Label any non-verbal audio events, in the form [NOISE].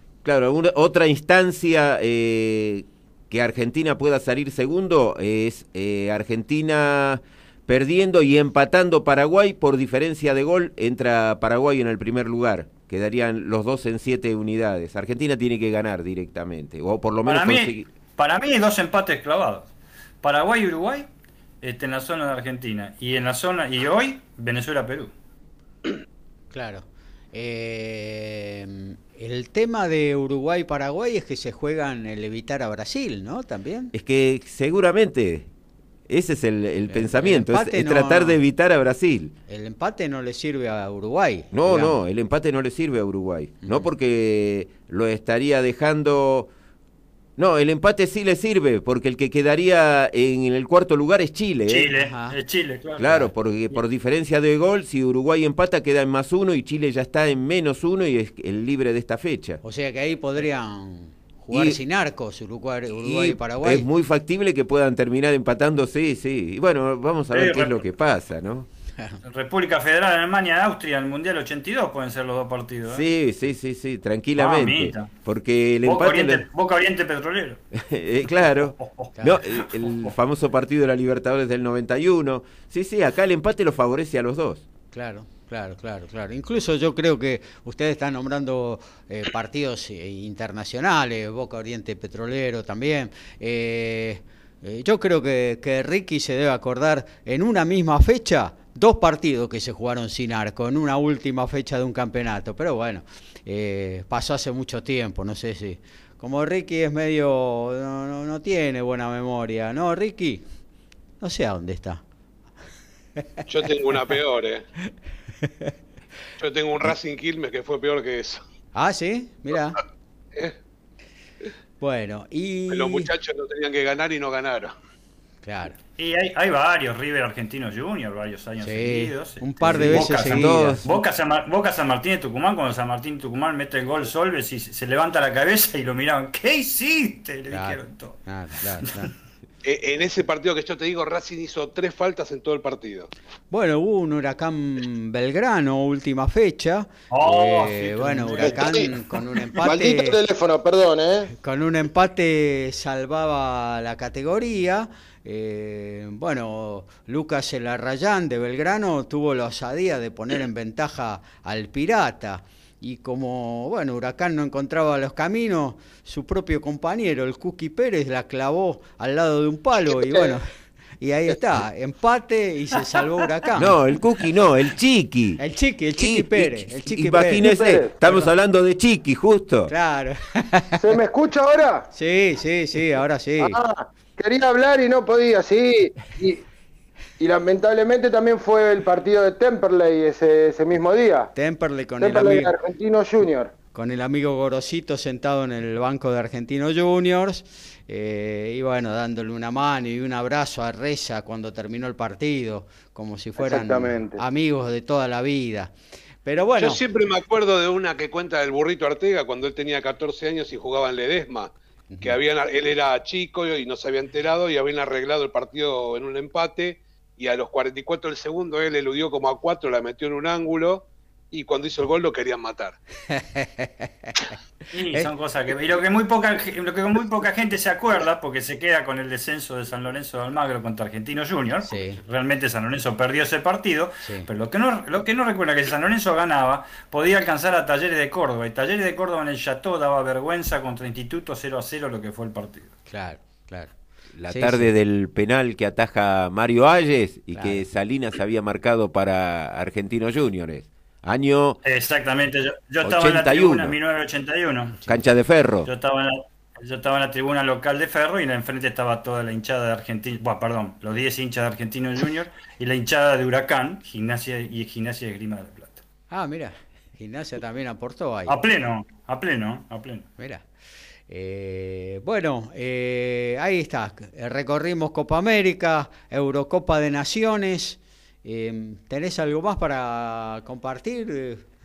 Claro, una, otra instancia eh, que Argentina pueda salir segundo es eh, Argentina perdiendo y empatando Paraguay por diferencia de gol, entra Paraguay en el primer lugar. Quedarían los dos en siete unidades. Argentina tiene que ganar directamente, o por lo menos para mí, conseguir... para mí dos empates clavados. Paraguay y Uruguay este, en la zona de Argentina. Y en la zona, y hoy, Venezuela-Perú. Claro. Eh, el tema de Uruguay-Paraguay es que se juegan el evitar a Brasil, ¿no? También. Es que seguramente ese es el, el, el pensamiento, es, es no, tratar de evitar a Brasil. El empate no le sirve a Uruguay. No, digamos. no, el empate no le sirve a Uruguay. Uh -huh. No porque lo estaría dejando No, el empate sí le sirve, porque el que quedaría en el cuarto lugar es Chile. ¿eh? Chile, Ajá. es Chile, claro. Claro, porque por diferencia de gol, si Uruguay empata queda en más uno y Chile ya está en menos uno y es el libre de esta fecha. O sea que ahí podrían jugar Y- sin arcos Uruguay, Uruguay y, Y Paraguay. Es muy factible que puedan terminar empatando, sí, sí. Y bueno, vamos a ver Sí, qué es lo que pasa, ¿no? República Federal, Alemania, Austria, el Mundial 82 pueden ser los dos partidos. ¿eh? Sí, sí, sí, sí, tranquilamente. Porque el Boca, empate... Oriente, Boca Oriente Petrolero. [LAUGHS] Eh, claro. [LAUGHS] No, eh, el famoso partido de la Libertadores del 91. Sí, sí, acá el empate lo favorece a los dos. Claro, claro, claro, claro. Incluso yo creo que ustedes están nombrando eh, partidos eh, internacionales, Boca Oriente Petrolero también. Eh, eh, yo creo que, que Ricky se debe acordar en una misma fecha dos partidos que se jugaron sin arco, en una última fecha de un campeonato. Pero bueno, eh, pasó hace mucho tiempo, no sé si... Como Ricky es medio... no, no- no tiene buena memoria, ¿no, Ricky? No sé a dónde está. Yo tengo una peor, ¿eh? [LAUGHS] Yo tengo un Racing Quilmes que fue peor que eso. Ah, sí, mira. [LAUGHS] Eh, Bueno, y. Los muchachos no tenían que ganar y no ganaron. Claro. Y hay, hay varios, River Argentino Junior, varios años Sí, seguidos. un Este, par de veces Boca, San- seguidas. Boca, San, Mar- Boca San Martín de Tucumán, cuando San Martín de Tucumán mete el gol Solves y se levanta la cabeza y lo miraban, ¿qué hiciste? Le Claro, dijeron todo. claro, claro, claro. Eh, En ese partido que yo te digo, Racing hizo tres faltas en todo el partido. Bueno, hubo un huracán Belgrano, última fecha. Oh, Eh, sí, bueno, huracán con un [LAUGHS] Maldito empate. teléfono, perdón, ¿eh? Con un empate salvaba la categoría. Eh, bueno, Lucas Elarrayán de Belgrano tuvo la osadía de poner en ventaja al Pirata. Y como, bueno, Huracán no encontraba los caminos, su propio compañero, el Cookie Pérez, la clavó al lado de un palo. Y bueno, y ahí está, empate y se salvó Huracán. No, el Cookie no, el Chiqui. El Chiqui, el Chiqui Y- Pérez. y- El Chiqui Imagínese, Pérez. estamos hablando de Chiqui, justo. Claro. ¿Se me escucha ahora? Sí, sí, sí, ahora sí. Ah, quería hablar y no podía, sí. Y, y lamentablemente también fue el partido de Temperley ese, ese mismo día. Temperley con el amigo. Argentino Junior. con el amigo Gorosito sentado en el banco de Argentino Juniors, eh, y bueno, dándole una mano y un abrazo a Reza cuando terminó el partido, como si fueran amigos de toda la vida. Pero bueno, Yo siempre me acuerdo de una que cuenta del burrito Artega cuando él tenía 14 años y jugaba en Ledesma. Que habían, él era chico y no se había enterado y habían arreglado el partido en un empate. Y a los 44 del segundo él eludió como a 4, la metió en un ángulo. Y cuando hizo el gol lo querían matar. Y [LAUGHS] son cosas que, y lo que muy poca lo que muy poca gente se acuerda porque se queda con el descenso de San Lorenzo de Almagro contra Argentino Junior. Sí. Realmente San Lorenzo perdió ese partido, Sí. pero lo que no lo que no recuerda es que si San Lorenzo ganaba, podía alcanzar a Talleres de Córdoba y Talleres de Córdoba en el Chateau daba vergüenza contra Instituto 0 a 0 lo que fue el partido. claro, claro. La Sí, tarde sí. del penal que ataja Mario Ayes y Claro. que Salinas había marcado para Argentinos Juniors. Año Exactamente, yo, yo estaba en la 81. tribuna en 1981. cancha de ferro. Yo estaba en la yo estaba en la tribuna local de Ferro y en enfrente estaba toda la hinchada de Argentina, bueno, perdón, los 10 hinchas de Argentino Junior y la hinchada de Huracán, Gimnasia y Gimnasia de Grima de la Plata. Ah, mira, Gimnasia también aportó ahí. A pleno, a pleno, a pleno. Mira. Eh, bueno, eh, ahí está. Recorrimos Copa América, Eurocopa de Naciones. Eh, ¿Tenés algo más para compartir?